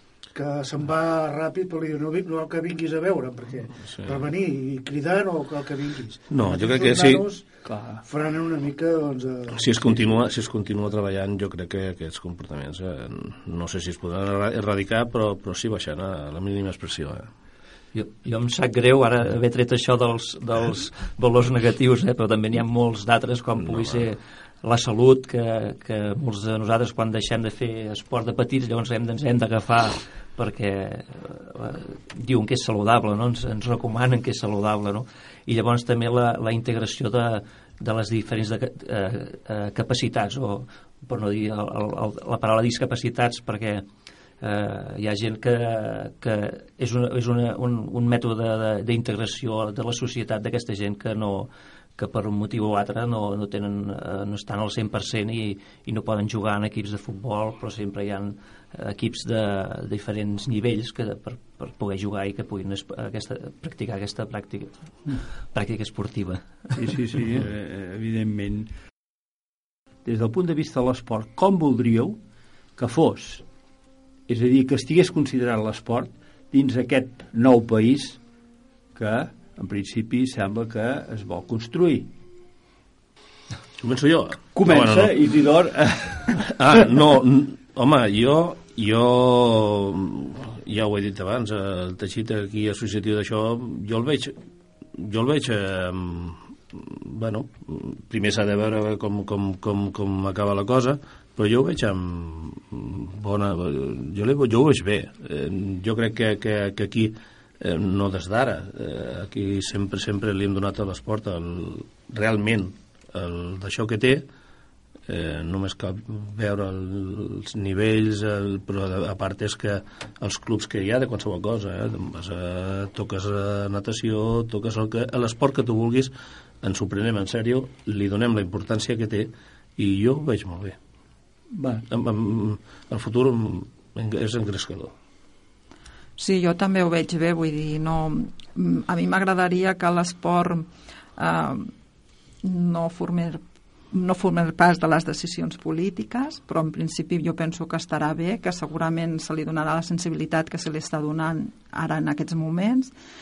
que se'n va ràpid però li diu no, no que vinguis a veure perquè sí. per venir i cridar no cal que vinguis no, jo crec que sí clar. faran una mica doncs, a... si, es continua, si es continua treballant jo crec que aquests comportaments eh, no sé si es podran erradicar però, però sí baixant a la mínima expressió eh. Jo, jo em sap greu ara haver tret això dels, dels valors negatius, eh? però també n'hi ha molts d'altres com pugui no, ser la salut, que, que molts de nosaltres quan deixem de fer esport de petits llavors hem, ens hem d'agafar perquè eh, diuen que és saludable, no? ens, ens recomanen que és saludable. No? I llavors també la, la integració de, de les diferents de, eh, eh, capacitats, o per no dir el, el, la paraula discapacitats, perquè eh, hi ha gent que, que és, una, és una, un, un mètode d'integració de, de la societat d'aquesta gent que no, que per un motiu o altre no, no, tenen, eh, no estan al 100% i, i no poden jugar en equips de futbol, però sempre hi ha equips de, diferents nivells que, per, per poder jugar i que puguin aquesta, practicar aquesta pràctica, pràctica esportiva. Sí, sí, sí, eh, evidentment. Des del punt de vista de l'esport, com voldríeu que fos? És a dir, que estigués considerat l'esport dins aquest nou país que en principi sembla que es vol construir. Començo jo? Comença, no, no, no. Isidor. Ah, no, home, jo, jo ja ho he dit abans, el teixit aquí associatiu d'això, jo el veig, jo el veig, eh, bueno, primer s'ha de veure com, com, com, com acaba la cosa, però jo ho veig amb bona... Jo, jo ho veig bé. Eh, jo crec que, que, que aquí eh, no des d'ara. Eh, aquí sempre sempre li hem donat a l'esport realment d'això que té, eh, només cal veure el, els nivells, el, però a part és que els clubs que hi ha de qualsevol cosa, eh, vas a, toques a natació, toques l'esport que tu vulguis, ens ho prenem en sèrio, li donem la importància que té i jo ho veig molt bé. Va. El futur és engrescador. Sí, jo també ho veig bé, vull dir, no, a mi m'agradaria que l'esport eh, no formés no formés pas de les decisions polítiques, però en principi jo penso que estarà bé, que segurament se li donarà la sensibilitat que se li està donant ara en aquests moments,